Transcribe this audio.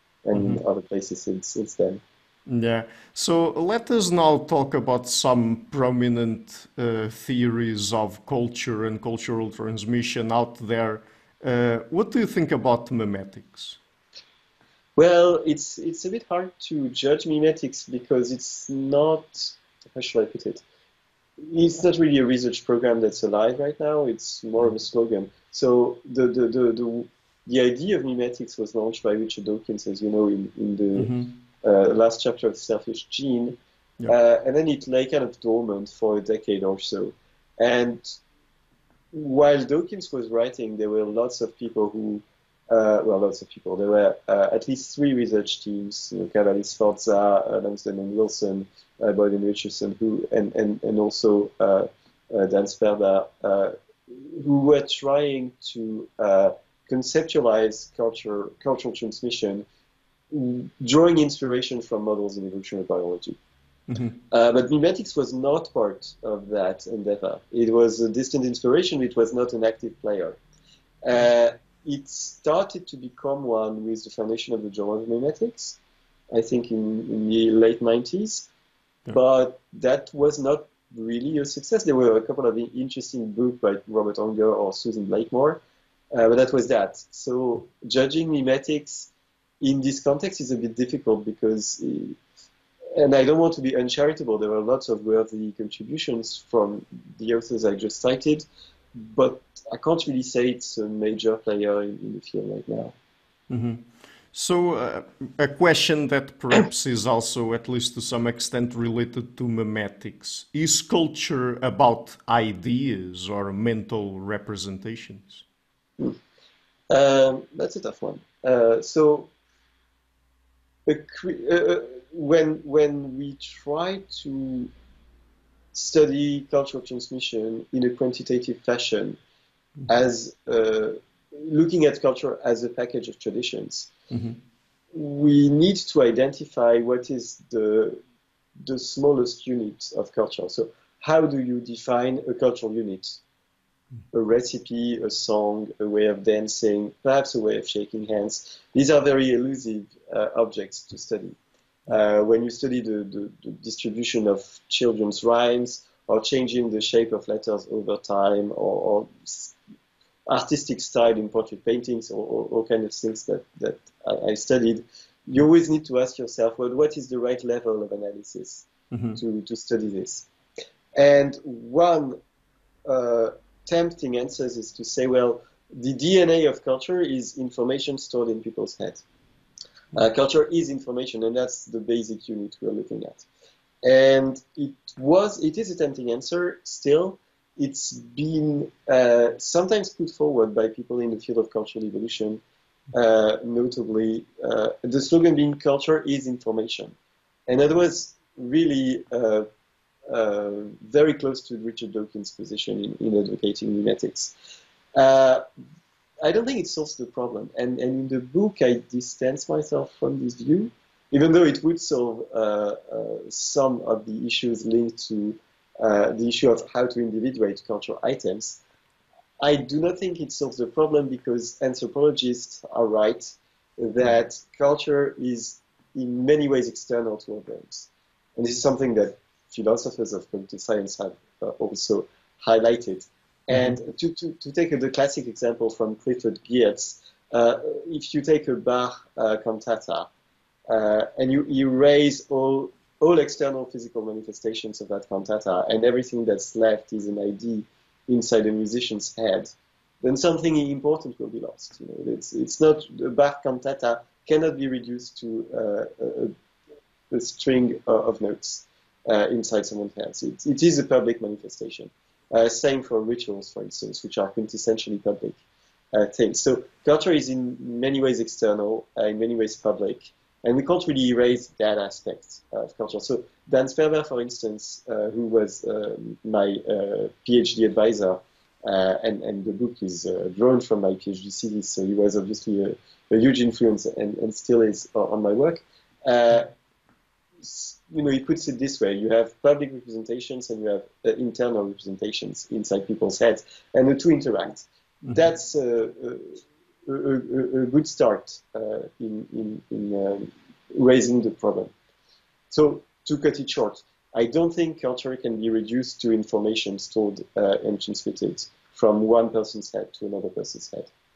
and mm-hmm. other places since, since then. Yeah. So let us now talk about some prominent uh, theories of culture and cultural transmission out there. Uh, what do you think about memetics? Well, it's it's a bit hard to judge memetics because it's not how should I put it? it's not really a research program that's alive right now. It's more of a slogan. So the the the, the, the idea of memetics was launched by Richard Dawkins, as you know, in, in the mm-hmm. Uh, last chapter of Selfish Gene. Uh, and then it lay kind of dormant for a decade or so. And while Dawkins was writing, there were lots of people who, uh, well, lots of people. There were uh, at least three research teams, you know, Cavalli Sforza, Lumsden and Wilson, uh, Boyd and Richerson, who and and and also uh, uh, Dan Sperber, who were trying to conceptualize culture cultural transmission, drawing inspiration from models in evolutionary biology. Mm-hmm. Uh, but memetics was not part of that endeavor. It was a distant inspiration. It was not an active player. Uh, it started to become one with the foundation of the Journal of Memetics, I think in, in the late 90s. But that was not really a success. There were a couple of interesting books by Robert Aunger or Susan Blackmore, uh, but that was that. So judging memetics in this context is a bit difficult because, uh, and I don't want to be uncharitable. There were lots of worthy contributions from the authors I just cited, but I can't really say it's a major player in, in the field right now. Mm-hmm. So, uh, a question that perhaps is also, at least to some extent, related to memetics is culture about ideas or mental representations? Um, that's a tough one. Uh, so, when when we try to study cultural transmission in a quantitative fashion, mm-hmm. as uh, looking at culture as a package of traditions, mm-hmm. we need to identify what is the the smallest unit of culture. So, how do you define a cultural unit? A recipe, a song, a way of dancing, perhaps a way of shaking hands. These are very elusive uh, objects to study. Uh, when you study the, the, the, distribution of children's rhymes or changing the shape of letters over time or, or artistic style in portrait paintings or, or all kind of things that, that I, I, studied, you always need to ask yourself, well, what is the right level of analysis mm-hmm. to, to study this? And one uh, tempting answer is to say, well, the DNA of culture is information stored in people's heads. Uh, culture is information, and that's the basic unit we're looking at. And it was, it is a tempting answer still, it's been uh, sometimes put forward by people in the field of cultural evolution uh, notably uh, the slogan being culture is information. And that was really uh, uh very close to Richard Dawkins' position in, in advocating memetics. Uh, I don't think it solves the problem. And, and in the book, I distance myself from this view, even though it would solve uh, some of the issues linked to the issue of how to individuate cultural items. I do not think it solves the problem because anthropologists are right that culture is in many ways external to our brains. And this is something that philosophers of cognitive science have uh, also highlighted. Mm-hmm. And to, to, to take a, the classic example from Clifford Geertz, uh, if you take a Bach uh, cantata uh, and you, you raise all, all external physical manifestations of that cantata and everything that's left is an idea inside a musician's head, then something important will be lost. You know, it's it's not a Bach cantata cannot be reduced to uh, a, a, string of notes uh, inside someone's head. It, it is a public manifestation. Uh, same for rituals, for instance, which are quintessentially public uh, things. So culture is in many ways external, uh, in many ways public, and we can't really erase that aspect of culture. So Dan Sperber, for instance, uh, who was um, my uh, PhD advisor, and, and the book is drawn from my PhD thesis, so he was obviously a, a huge influence and, and, still is on my work. You know, he puts it this way: you have public representations and you have uh, internal representations inside people's heads, and the two interact. Mm-hmm. That's a, a, a good start uh, in, in, in um, raising the problem. So to cut it short, I don't think culture can be reduced to information stored uh, and transmitted from one person's head to another person's head.